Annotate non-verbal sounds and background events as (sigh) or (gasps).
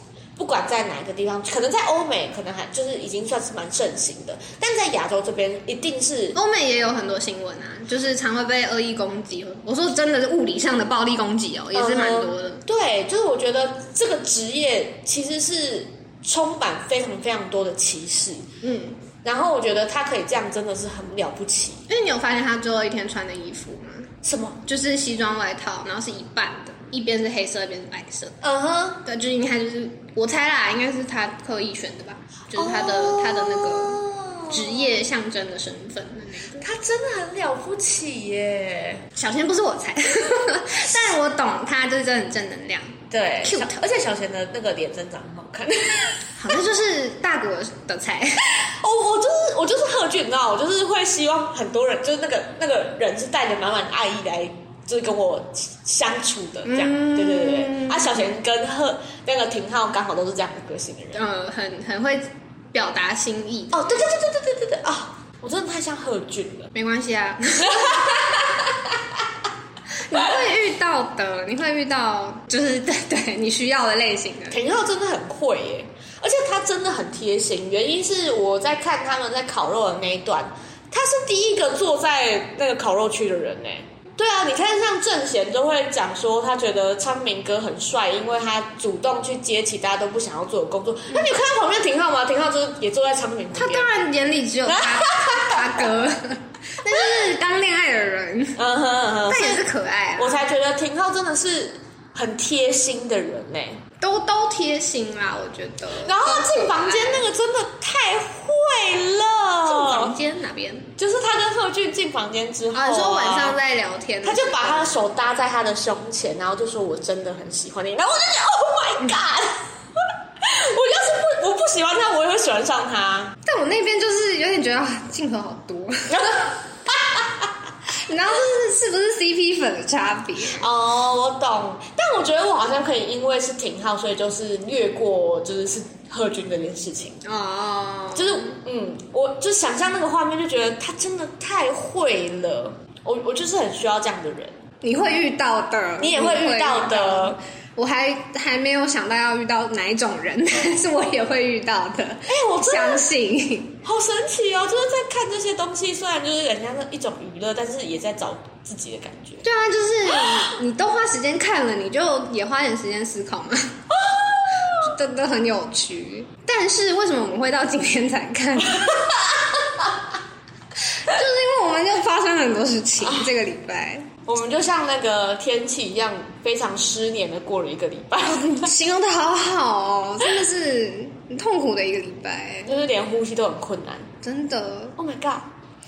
不管在哪一个地方，可能在欧美，可能还就是已经算是蛮盛行的，但在亚洲这边一定是欧美也有很多新闻啊，就是常会被恶意攻击。我说真的是物理上的暴力攻击哦，也是蛮多的。嗯对，就是我觉得这个职业其实是充满非常非常多的歧视，嗯，然后我觉得他可以这样真的是很了不起。因为你有发现他最后一天穿的衣服吗？什么？就是西装外套，然后是一半的，一边是黑色，一边是白色。嗯哼，对，就是应该就是我猜啦，应该是他刻意选的吧，就是他的、哦他的那个职，业象征的身份的那个。他真的很了不起耶。小贤不是我猜， (laughs) 但我懂他就是真的很正能量，对 Cute 小而且小贤的那个脸真长很好看。 (laughs) 好像就是大国的菜。哦，我就是我就是贺俊，你知道，我就是会希望很多人，就是那个那个人是带着满满的爱意来，就是跟我相处的这样。嗯对对对对，啊，小贤跟贺那个廷浩刚好都是这样的个性的人。呃，很很会表达心意。哦，对对对对对对对对啊、我真的太像贺俊了。没关系啊， (laughs) 你会遇到的，你会遇到，就是 (laughs) 对对你需要的类型的。廷浩真的很会耶，而且他真的很贴心。原因是我在看他们在烤肉的那一段，他是第一个坐在那个烤肉区的人呢。对啊，你看像郑贤都会讲说，他觉得昌明哥很帅，因为他主动去接起大家都不想要做的工作。那你有看到旁边廷浩吗？廷浩就是也坐在昌明嗯他旁边当。然眼里只有他他哥， (laughs) 那就是刚恋爱的人，嗯哼嗯哼，但也是可爱啊，我才觉得廷浩真的是很贴心的人啊呢。都都贴心啦，我觉得。然后他都进房间可爱那个真的太会进房了，间哪边？就是他跟贺俊进房间之后、啊，你说晚上。在聊天，哦他就把他的手搭在他的胸前，然后就说：“我真的很喜欢你。”然后我就觉得，Oh my god！我要是不我不喜欢他，我也会喜欢上他。 (laughs) 但我那边就是有点觉得啊，镜头好多， (laughs) 然后就是是不是 CP 粉的差别？哦，我懂，但我觉得我好像可以，因为是廷浩，所以就是略过，就是是贺军这件事情。哦，就是嗯，我就想象那个画面，就觉得他真的太会了。我我就是很需要这样的人，你会遇到的，你也会遇到的。我还还没有想到要遇到哪一种人， (laughs) 但是我也会遇到哦的。哎、我真相的信，好神奇哦！就是在看这些东西，虽然就是人家的一种娱乐，但是也在找自己的感觉。对啊， (gasps) 就是你你都花时间看了，你就也花点时间思考嘛。哦 (laughs) 真的很有趣，但是为什么我们会到今天才 (laughs) 看？就是因为我们就发生了很多事情，这个礼拜我们就像那个天气一样，非常失眠的过了一个礼拜， (laughs) 形容的好好哦，真的是很痛苦的一个礼拜，就是连呼吸都很困难。真的。 Oh my god！